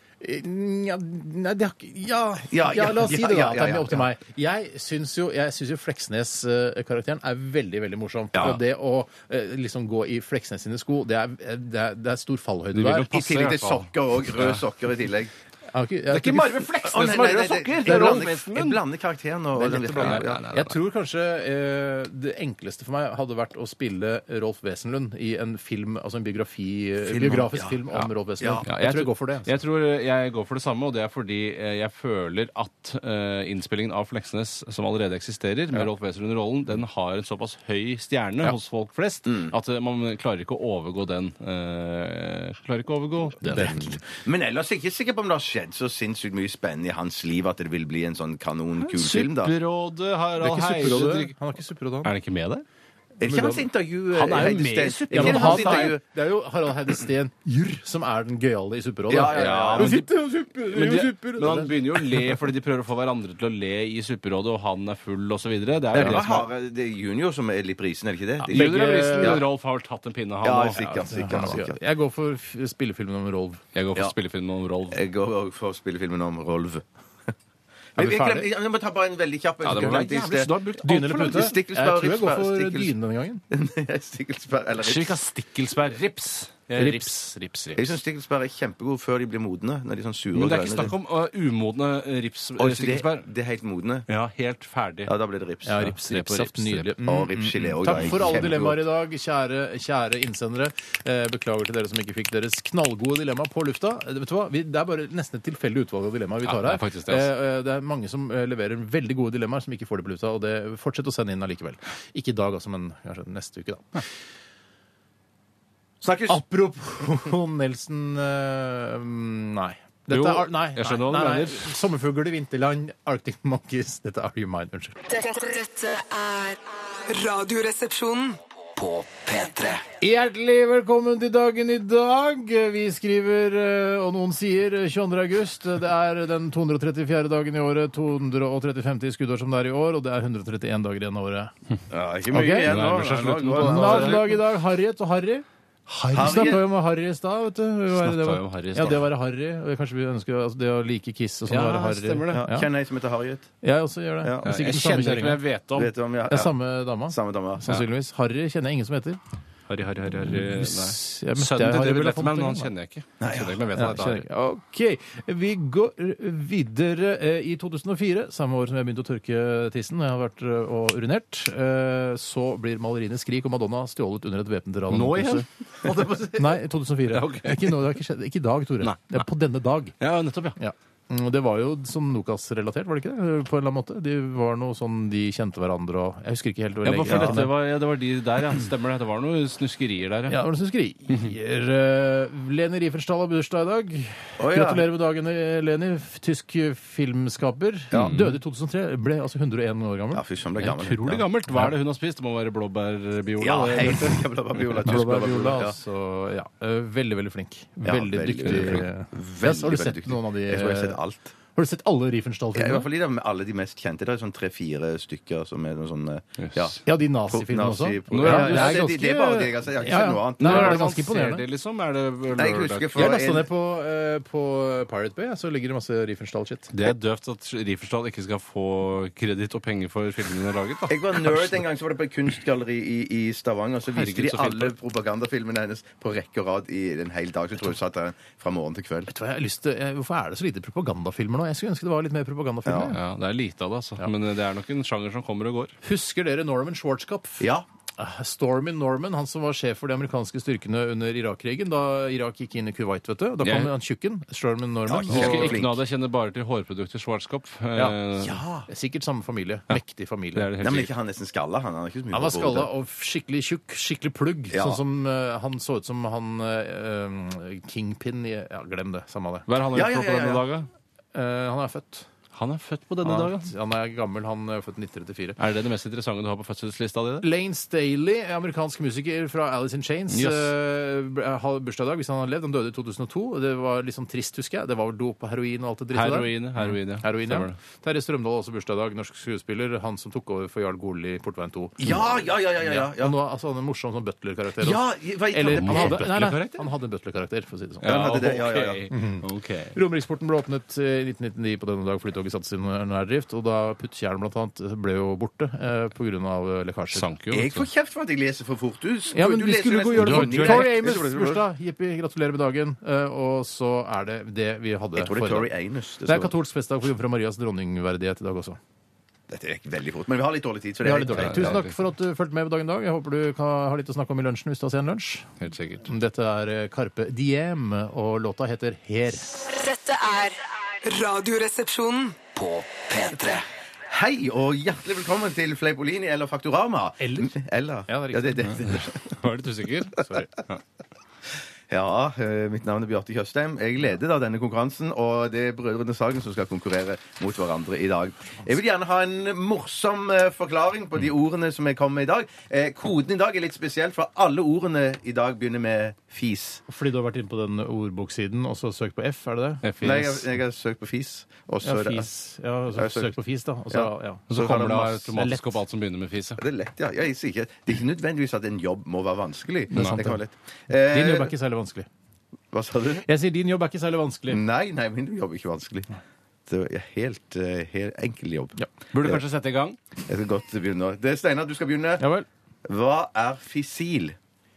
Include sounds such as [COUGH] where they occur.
Ja, nei, det har ikke ja, ja, Ja, ja, la oss si ja, det, da. ja, At det ja, er opp til ja. meg. Jeg syns jo, jeg syns jo Fleksnes-karakteren er veldig veldig morsom. Ja. Og det å eh, liksom gå i Fleksnes sine sko, det er, det er, det er stor fallhøyde vil jo der. I passe tillegg til i hvert fall. sokker òg. Røde sokker i tillegg. Jeg har ikke- jeg Det er tror ikke ikke- Marve Å, Fleksnes nei, som nei, er nei, røde det- sokker! jeg Det er Rolf blander- Jeg Wesenlund. blander karakteren og Det er den lett å virkelige- blande. ja. nei, nei, Jeg tror kanskje eh, det enkleste for meg hadde vært å spille Rolf Wesenlund i en film, altså en biografi, Film om- biografisk ja, film om Rolf Wesenlund. Ja, jeg, tror jeg går for det. altså. Jeg tror jeg går for det samme, og det er fordi eh, jeg føler at eh, innspillingen av Fleksnes, som allerede eksisterer, med Rolf Wesenlund i rollen, den har en såpass høy stjerne hos folk flest at eh, man klarer ikke å overgå den. eh, klarer ikke å overgå den. Men ellers er jeg ikke sikker på om det har skjedd så sinnssykt mye spennende i hans liv at det vil bli en sånn kanonkul film, da. Er Supperådet, Det er Harald ikke Heide supperådet. Han er ikke supperådet, han. Er det ikke med der? ikke hans intervju Han er jo Heide med i Steen? Er Super- Ja, ikke men Eller hans han intervju er, det er jo Harald Heide Steen Jurr som er den gøyale i Supperådet. Ja, ja, ja. Du sitter og supper, Men, du de, supper. men han begynner jo å le fordi de prøver å få hverandre til å le i Supperådet, og han er full osv. Det er jo Det var det som er Harald- det er junior som er litt prisen, er det ikke det? det? er Begge... ikke- Ja. Ja. Rolf har vel tatt en pinne, han Ja, også. sikkert. sikkert, sikkert. Jeg går for f- spillefilmen om Rolv. Jeg går for Ja. spillefilm om Rolf. Jeg går også for spillefilmen om Rolv. Er Men vi jeg, ferdig? glemte- jeg må ta bare en veldig kjapp Ja, det må være jævlig, så du har brukt Dyne alt eller for pute? lang tid. Jeg Stikkelsberg, tror jeg går for Stikkelsberg. dyne denne gangen. Stikkelsberg eller Slik av Rips. stikkelsbær. Rips. Ja, Rips, rips, Jeg rips. syns stikkelsbær er kjempegode før de blir modne. Når de er sånn sure Men det er og ikke grønne. snakk om uh, umodne eh, rips Oi, eh, så det, stikkelsbær. det er helt modne. Ja, helt ferdig. Ja, da blir det rips. Ja, rips, Ja, rips, se på rips, rips, nydelig. rips. Mm. Og ripsgelé òg. Takk for alle dilemmaer i dag, kjære, kjære innsendere. Eh, Beklager til dere som ikke fikk deres knallgode dilemma på lufta. Eh, Vet du hva? Vi, det er bare nesten et tilfeldig utvalg av dilemmaer vi Ja, tar det er her. faktisk det, altså. Eh, eh, det er mange som eh, leverer veldig gode dilemmaer som ikke får det på lufta, og det fortsett å sende inn allikevel. Ikke i dag, altså, men kanskje neste uke, da. Snakkes! Apropos [LAUGHS] Nelson eh, mm, Nei. Dette Jo, er, ar- nei, jeg skjønner hva du nei, nei, mener. nei. Sommerfugler i vinterland, Arctic Monkeys. Dette er You Mine, unnskyld. Dette, dette er Radioresepsjonen. På P3 Hjertelig velkommen til dagen i dag. Vi skriver, eh, og noen sier, eh, 22. august. Det er den 234. dagen i året, 235 i skuddår som det er i år, og det er 131 dager igjen av året. Ja, ikke mye Ok. igjen nå. Nærmer seg Nå slutten går på det. den. Navndag i dag, Harriet og Harry. Vi snakka jo om Harry i stad, vet du. Hva er det det Snakket var? jo om Harry i Ja, stad. det å være Harry. og Kanskje vi ønsker altså, det å like Kiss og sånn. Ja, å være Harry. stemmer det. Ja. Kjenner jeg som heter Harriet. Jeg også gjør det. Ja. det er sikkert den samme Jeg kjenner ikke, men kjerringa. jeg vet om. Vet du om jeg Det er samme dama. Samme dame. ja. Sannsynligvis. Harry kjenner jeg ingen som heter. Harry, Harry, Harry, Harry. Nei. Jeg møtte Sønnen til Harry David Belafonte en Letterman, gang, han da. kjenner jeg ikke. Kjenner jeg ikke, men jeg vet Ja, at det er kjenner Harry. jeg. OK. Vi går videre eh, i 2004, samme år som jeg begynte å tørke tissen. Jeg har vært eh, og urinert. Eh, Så blir maleriene 'Skrik' og 'Madonna' stjålet under et væpnet ran. Nå igjen? Nei, i 2004. Ja, ok. Ikke nå, det har ikke skjedd. Ikke i dag, Tore. Nei, Det er på denne dag. Ja, nettopp, Ja. ja. Mm, Det var jo sånn Nokas-relatert, var det ikke det? På en eller annen måte. De var noe sånn, de kjente hverandre og Jeg husker ikke helt Ja, for Ja, dette var, ja, det var de der, ja. Stemmer det. Det var noen snuskerier der, Ja, det ja. var det som skriver. Eh, Leni Riefenstahl har bursdag i dag. Å, ja. Gratulerer med dagen, eh, Leni. F- Tysk eh, filmskaper. Døde i 2003. Ble altså 101 år gammel. Ja, fy søren, ble gammel. Utrolig gammelt. Hva er det hun har spist? Det må være blåbærbiola. Ja, det- helt jævla babiola. tysk Blåbær Viola, babiola, ja. altså. Ja. Eh, Veldig, veldig flink. Ja, Veldig veldig, dyktig. veldig flink. eh, Veldig, har du veldig sett dyktig. noen av de eh, Jeg tror jeg har sett alt. Har du sett alle Riefenstahl-filmer? Ja, I hvert fall de der med alle de mest kjente. Det er sånn tre-fire stykker som er noen sånne ja. Yes. Ja, de nazifilmene også. Nazi- Nå er Ja, det- ja, det er det, det er ganske- bare det jeg har sett. Jeg har ikke Ja, ja. sett noe annet. Nei, det er Hvordan ganske ser imponerende. det, liksom? Er det Nei, jeg husker lørdag? for Jeg lasta en, ned på, eh, på Pirate Bay, ja, så ligger det masse Riefenstahl-shit. Det er døvt at Riefenstahl ikke skal få kreditt og penger for filmene hun har laget. da. jeg var nerd en gang, så var det på et kunstgalleri i, i Stavanger. Så viste Herregud, de så fint. alle propagandafilmene hennes på rekke og rad i en hel dag. Så jeg tror jeg satt der fra morgen til kveld. Vet du hva, jeg har lyst til, eh, hvorfor er det så lite propagandafilmer nå? Jeg skulle ønske det var litt mer propagandafilmer. Ja, Det er lite av det, altså. Men det er nok en sjanger som kommer og går. Husker dere Norman Schwarzkopf? Ja. Eh, Stormy Norman, han som var sjef for de amerikanske styrkene under Irak-krigen, da Irak gikk inn i Kuwait, vet du. Da kom Ja. han tjukken, Stormy Norman. Ja, Jeg kjempe- og, flink. husker ikke noe av det. Jeg kjenner bare til hårprodukter Schwarzkopf. ja, Eh, ja, sikkert samme familie. Mektig familie. Det er Nei, det helt men sikkert. ikke han nesten skalla, han. Han har ikke så mye Han var på skalla hodet. og skikkelig tjukk, skikkelig plugg. Ja. Sånn som eh, han så ut som han eh, eh, Kingpin i Ja, glem det. Samme av det. Hva er han Ja, har ja, gjort på ja, denne ja. dagen? Eh, han er født. Han er født på denne Han er, dagen. han er gammel, han er født 1934. Er det det mest interessante du har på fødselslista di? det? Lane Staley, amerikansk musiker fra Alice in Chains, Yes. eh, b- har bursdag i dag hvis han har levd. Han døde i 2002. og Det var litt sånn trist, husker jeg. Det var vel dop og heroin og alt det drittet der. Heroin, heroin, ja. Heroin, Stemmer ja. det. Terje Strømdal har også bursdag i dag. Norsk skuespiller. Han som tok over for Jarl Goli i Portveien 2. Ja, ja, ja, ja, ja, ja, ja. Og nå, altså, han er en morsom sånn butler-karakter. Ja, også. jeg vet Eller, ikke om han, det- hadde, nei, nei, Butler-karakter? han hadde en butler-karakter, for å si det sånn. Ja, han hadde det, ja, ja, ja. ok. Ok. Romeriksporten ble åpnet eh, i 1999 på denne dag flytoget satte sin nærdrift, og da Puttjern blant annet ble jo borte eh, på grunn av eh, lekkasjer. Sank jo. altså, Jeg vet du. får kjeft for at jeg leser for fort. Du, Ja, men du vi leser skulle nesten- gå og gjøre Du- det du- for Tori jeg- Amos jeg- jeg- bursdag. Jippi, gratulerer med dagen. Eh, Og så er det det vi hadde Jeg tror for det er i Tori dag. Amos. Det er katolsk festdag for jomfru Marias dronningverdighet i dag også. Dette gikk veldig fort. Men vi har litt dårlig tid. Så det Vi er har litt helt dårlig. greit. Tusen takk for at du fulgte med på dagen i dag. Jeg håper du kan ha litt å snakke om i lunsjen hvis du har sen lunsj. Helt sikkert. Dette er eh, Carpe Diem, og låta heter Her. Dette er Radioresepsjonen. På P3 Hei og hjertelig velkommen til Fleipolini eller Faktorama. Eller? Eller. Ja, det er riktig. Ja, det, det. [LAUGHS] Var du litt usikker? Sorry. Ja, eh, mitt navn er Bjarte Tjøstheim. Jeg leder da denne konkurransen, og det er Brødrene Sagen som skal konkurrere mot hverandre i dag. Jeg vil gjerne ha en morsom eh, forklaring på de Mm. ordene som jeg kommer med i dag. Eh, Koden i dag er litt spesiell, for alle ordene i dag begynner med fis. Fordi du har vært inne på den ordboksiden og så søkt på F, er det det? Nei, jeg, Fis. jeg har søkt på fis. og så Ja, er det- fis. Ja, Jeg har så søkt- søkt på fis, da. Og så, Ja. ja. Og så kommer det automatisk lett. opp alt som begynner med fis. ja. Det er lett, ja. Jeg sier ikke, det er ikke nødvendigvis at en jobb må være vanskelig. Det, sant, kan være det. lett. Din jobb er Eh, ikke særlig vanskelig. hva sa du? Jeg sier din jobb er ikke særlig Mm. vanskelig. Nei, nei, min jobb er ikke vanskelig. Det er helt, eh, helt enkel jobb. Burde kanskje sette i gang? Jeg skal godt begynne. Det er Steinar, du skal begynne. Ja vel. Hva er fisil?